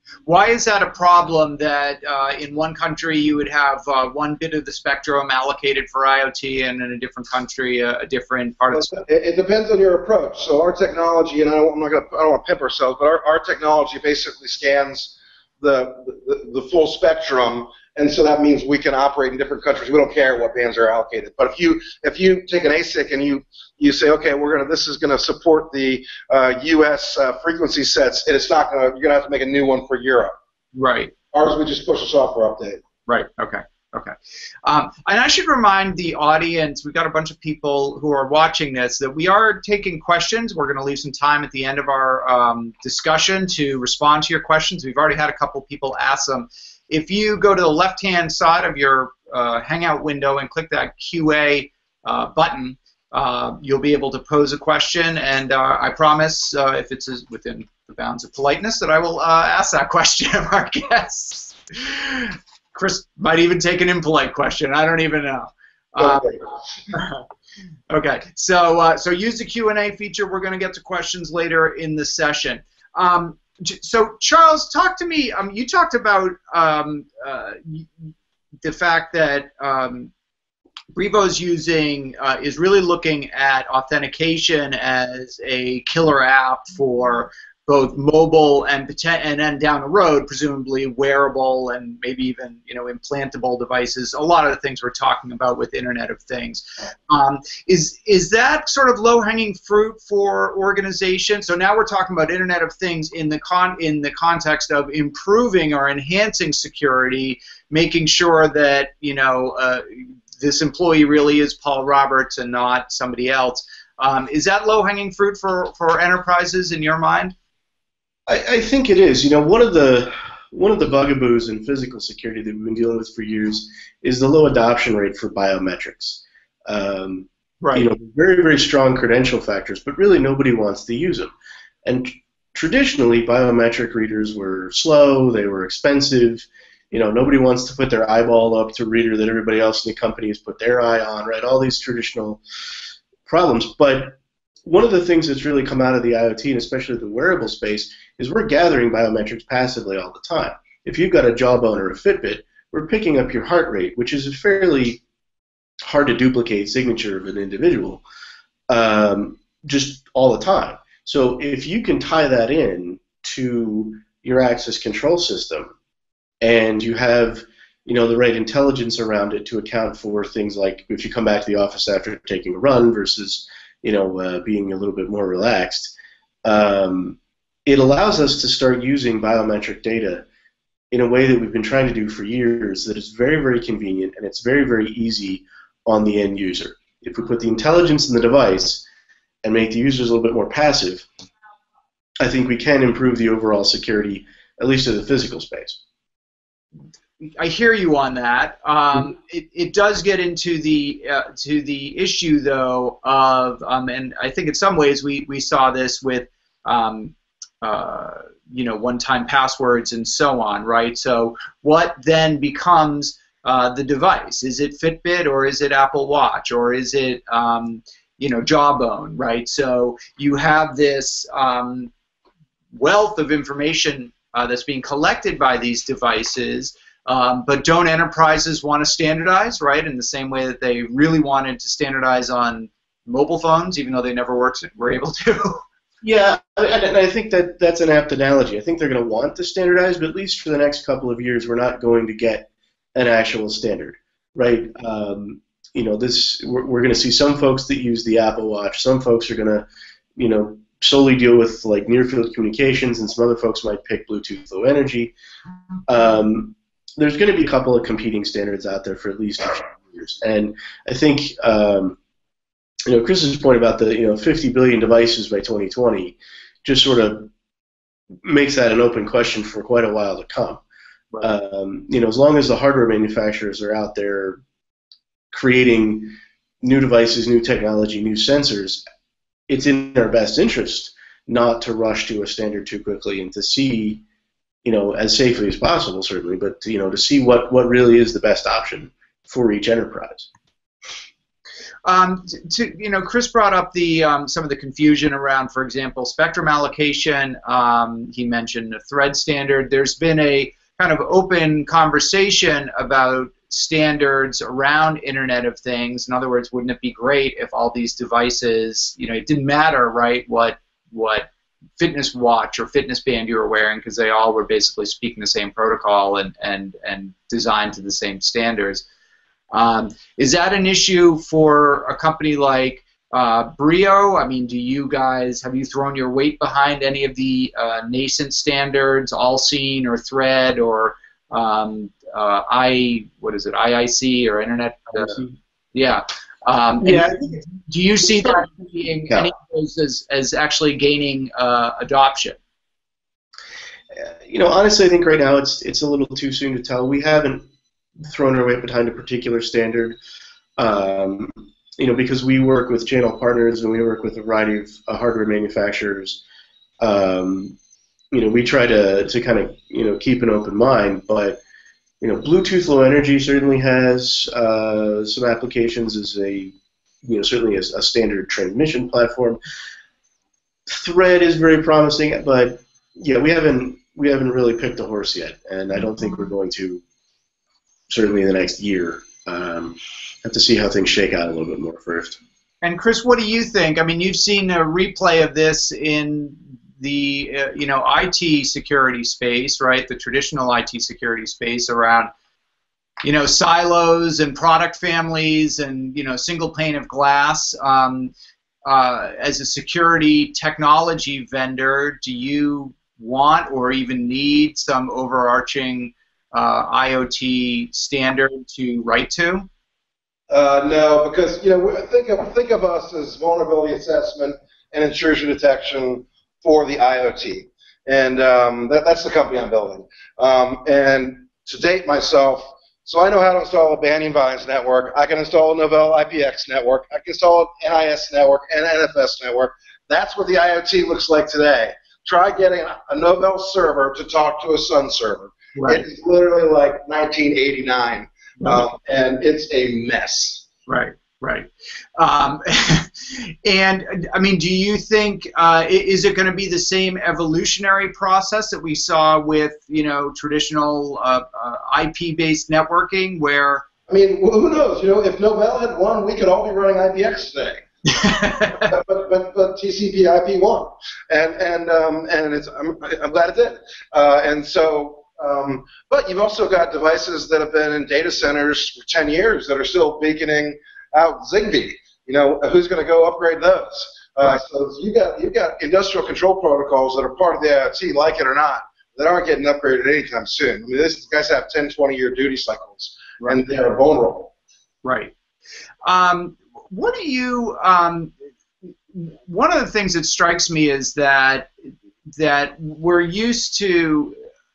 Why is that a problem that uh, in one country you would have uh, one bit of the spectrum allocated for IoT and in a different country uh, a different part of the spectrum? It, depends on your approach. So our technology, and I don't, I'm not to, I don't want to pimp ourselves, but our, our technology basically scans the, the the full spectrum, and so that means we can operate in different countries. We don't care what bands are allocated. But if you if you take an ASIC and you you say, okay, we're gonna this is gonna support the uh, U.S. Uh, frequency sets, and it's not gonna you're gonna have to make a new one for Europe. Right. Ours we just push a software update. Right. Okay. Okay. Um, and I should remind the audience, we've got a bunch of people who are watching this, that we are taking questions. We're going to leave some time at the end of our um, discussion to respond to your questions. We've already had a couple people ask them. If you go to the left-hand side of your uh, Hangout window and click that QA uh, button, uh, you'll be able to pose a question, and uh, I promise, uh, if it's within the bounds of politeness, that I will uh, ask that question of our guests. Chris might even take an impolite question. I don't even know. Uh, okay, so uh, so use the Q and A feature. We're going to get to questions later in the session. Um, so Charles, talk to me. Um, you talked about um, uh, the fact that um, Brivo's using uh, is really looking at authentication as a killer app for both mobile and and then down the road, presumably wearable and maybe even you know implantable devices. A lot of the things we're talking about with Internet of Things. Um, is is that sort of low hanging fruit for organizations? So now we're talking about Internet of Things in the con in the context of improving or enhancing security, making sure that you know. Uh, this employee really is Paul Roberts and not somebody else. Um, is that low-hanging fruit for, for enterprises in your mind? I, I think it is. You know, one of the one of the bugaboos in physical security that we've been dealing with for years is the low adoption rate for biometrics. Um, Right. You know, very very strong credential factors, but really nobody wants to use them. And traditionally, biometric readers were slow. They were expensive. You know, nobody wants to put their eyeball up to a reader that everybody else in the company has put their eye on. Right. All these traditional problems, but one of the things that's really come out of the IoT and especially the wearable space is we're gathering biometrics passively all the time. If you've got a Jawbone or a Fitbit, we're picking up your heart rate, which is a fairly hard to duplicate signature of an individual, um, just all the time. So if you can tie that in to your access control system, and you have you know the right intelligence around it to account for things like if you come back to the office after taking a run versus you know uh, being a little bit more relaxed um, it allows us to start using biometric data in a way that we've been trying to do for years that is very very convenient and it's very very easy on the end user if we put the intelligence in the device and make the users a little bit more passive i think we can improve the overall security at least of the physical space I hear you on that. Um, it, it does get into the uh, to the issue though of um, and I think in some ways we, we saw this with um, uh, you know one-time passwords and so on, right? So what then becomes uh, the device? Is it Fitbit or is it Apple Watch or is it um, you know Jawbone, right? So you have this um, wealth of information uh, that's being collected by these devices um, but don't enterprises want to standardize, right? In the same way that they really wanted to standardize on mobile phones, even though they never worked, were able to. Yeah, and I think that that's an apt analogy. I think they're going to want to standardize, but at least for the next couple of years, we're not going to get an actual standard, right? Um, you know, this we're, we're going to see some folks that use the Apple Watch. Some folks are going to, you know, solely deal with like near field communications, and some other folks might pick Bluetooth Low Energy. Um, there's going to be a couple of competing standards out there for at least a few years, and I think um, you know Chris's point about the you know 50 billion devices by 2020 just sort of makes that an open question for quite a while to come. Right. Um, you know, as long as the hardware manufacturers are out there creating new devices, new technology, new sensors, it's in our best interest not to rush to a standard too quickly and to see you know, as safely as possible, certainly, but you know, to see what what really is the best option for each enterprise. Um, to, you know, Chris brought up the um, some of the confusion around, for example, spectrum allocation. Um, he mentioned a thread standard. There's been a kind of open conversation about standards around Internet of Things. In other words, wouldn't it be great if all these devices, you know, it didn't matter, right, what what fitness watch or fitness band you were wearing because they all were basically speaking the same protocol and, and, and designed to the same standards. Um, is that an issue for a company like uh, Brivo? I mean, do you guys have you thrown your weight behind any of the uh, nascent standards, AllSeen or Thread or um, uh, I what is it IIC or Internet? Uh, yeah. Um, yeah. Do you see that being yeah. any of those as, as actually gaining uh, adoption? Uh, you know, honestly, I think right now it's it's a little too soon to tell. We haven't thrown our weight behind a particular standard. Um, you know, because we work with channel partners and we work with a variety of uh, hardware manufacturers. Um, you know, we try to, to kind of you know keep an open mind, but you know, Bluetooth Low Energy certainly has uh, some applications as a, you know, certainly as a standard transmission platform. Thread is very promising, but yeah, we haven't we haven't really picked a horse yet, and I don't think we're going to. Certainly in the next year, um, have to see how things shake out a little bit more first. And Chris, what do you think? I mean, you've seen a replay of this in the uh, you know IT security space, right? The traditional IT security space around you know silos and product families and you know single pane of glass. Um, uh, as a security technology vendor, do you want or even need some overarching uh, IoT standard to write to? Uh, no, because you know think of think of us as vulnerability assessment and intrusion detection for the IoT. And um, that, that's the company I'm building. Um, and to date myself, so I know how to install a Banyan Vines network. I can install a Novell IPX network. I can install an NIS network and NFS network. That's what the IoT looks like today. Try getting a Novell server to talk to a Sun server. Right. It's literally like 1989, um, and it's a mess. Right. Right. Um, and I mean, do you think uh, is it going to be the same evolutionary process that we saw with you know traditional uh, uh, IP-based networking, where I mean, who knows? You know, if Novell had won, we could all be running IPX today. but, but, but TCP IP won, and and um, and it's I'm, I'm glad it did. Uh, and so um, but you've also got devices that have been in data centers for 10 years that are still beaconing out Zigbee. You know, who's going to go upgrade those? Uh, so you got you got industrial control protocols that are part of the IoT, like it or not, that aren't getting upgraded anytime soon. I mean, these guys have 10, 20 year duty cycles, right. and they're vulnerable. Right. Um, what do you? Um, one of the things that strikes me is that that we're used to